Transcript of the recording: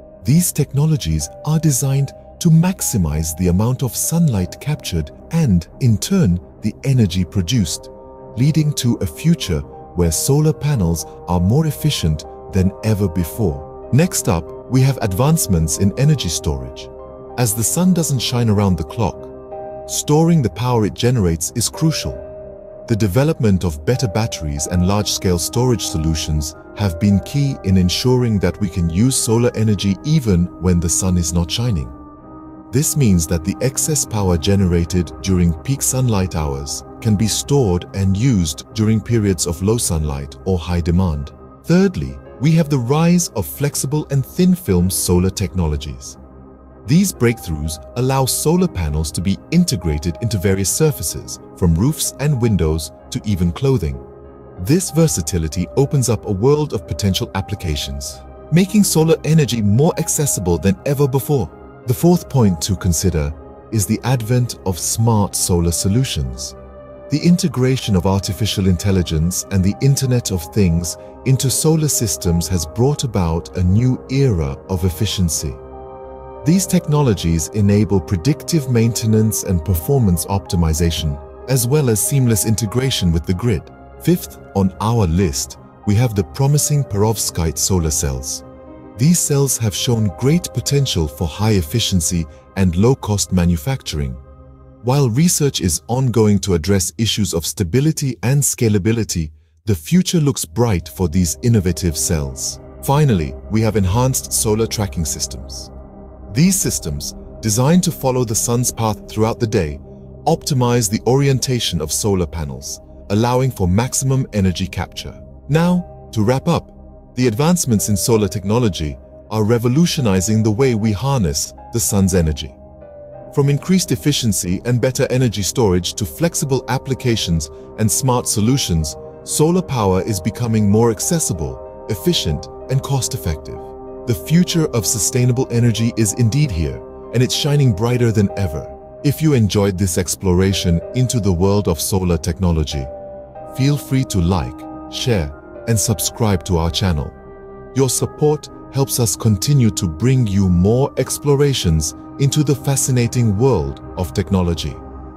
These technologies are designed to maximize the amount of sunlight captured and, in turn, the energy produced, leading to a future where solar panels are more efficient than ever before. Next up, we have advancements in energy storage. As the sun doesn't shine around the clock, storing the power it generates is crucial. The development of better batteries and large-scale storage solutions have been key in ensuring that we can use solar energy even when the sun is not shining. This means that the excess power generated during peak sunlight hours can be stored and used during periods of low sunlight or high demand. Thirdly, we have the rise of flexible and thin-film solar technologies. These breakthroughs allow solar panels to be integrated into various surfaces, from roofs and windows to even clothing. This versatility opens up a world of potential applications, making solar energy more accessible than ever before. The fourth point to consider is the advent of smart solar solutions. The integration of artificial intelligence and the Internet of Things into solar systems has brought about a new era of efficiency. These technologies enable predictive maintenance and performance optimization, as well as seamless integration with the grid. Fifth on our list, we have the promising perovskite solar cells. These cells have shown great potential for high efficiency and low-cost manufacturing. While research is ongoing to address issues of stability and scalability, the future looks bright for these innovative cells. Finally, we have enhanced solar tracking systems. These systems, designed to follow the sun's path throughout the day, optimize the orientation of solar panels, allowing for maximum energy capture. Now, to wrap up, the advancements in solar technology are revolutionizing the way we harness the sun's energy. From increased efficiency and better energy storage to flexible applications and smart solutions, solar power is becoming more accessible, efficient, and cost-effective. The future of sustainable energy is indeed here, and it's shining brighter than ever. If you enjoyed this exploration into the world of solar technology, feel free to like, share, and subscribe to our channel. Your support helps us continue to bring you more explorations into the fascinating world of technology.